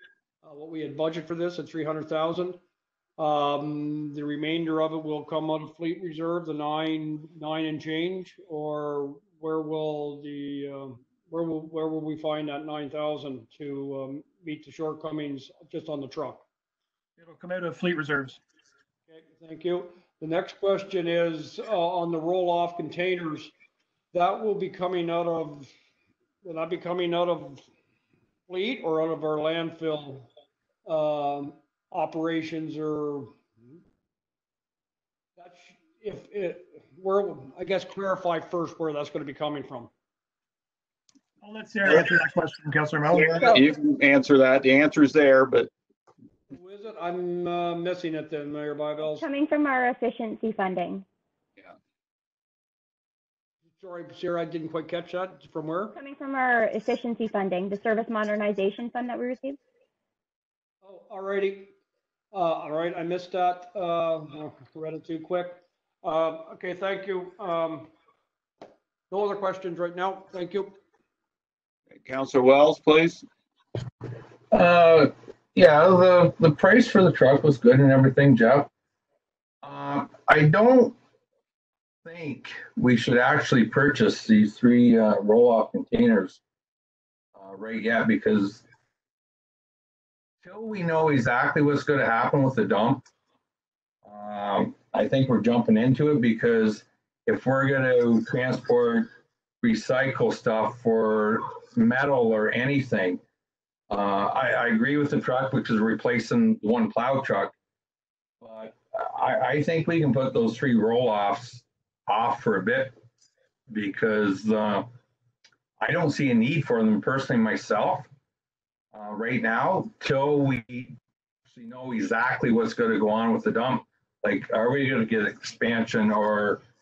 Uh, what we had budgeted for this at three hundred thousand. Um, the remainder of it will come out of fleet reserve, the nine, nine and change, or where will the, um, where will, where will we find that nine thousand to, um, meet the shortcomings just on the truck? It'll come out of fleet reserves. Okay, thank you. The next question is, uh, on the roll-off containers. That will be coming out of, will that be coming out of fleet or out of our landfill, um, operations or? That's, if it, where, I guess clarify first where that's gonna be coming from. I'll let Sarah answer that question, Councillor Mellan. You can answer that. The answer is there, but Who is it? I'm, uh, missing it then, Mayor Byvelds. Coming from our efficiency funding. Yeah. Sorry, Sarah, I didn't quite catch that. From where? Coming from our efficiency funding, the service modernization fund that we received. Oh, alrighty. Uh, all right, I missed that. Uh, I read it too quick. Uh, okay, thank you. Um, no other questions right now. Thank you. Councilor Wells, please. Uh, yeah, the, the price for the truck was good and everything, Jeff. Uh, I don't think we should actually purchase these three, uh, roll-off containers uh, right yet because till we know exactly what's gonna happen with the dump, um, I think we're jumping into it because if we're gonna transport recycle stuff for metal or anything, uh, I, I agree with the truck, which is replacing one plow truck. But I, I think we can put those three roll-offs off for a bit because, uh, I don't see a need for them personally myself, uh, right now, till we know exactly what's gonna go on with the dump. Like, are we gonna get expansion or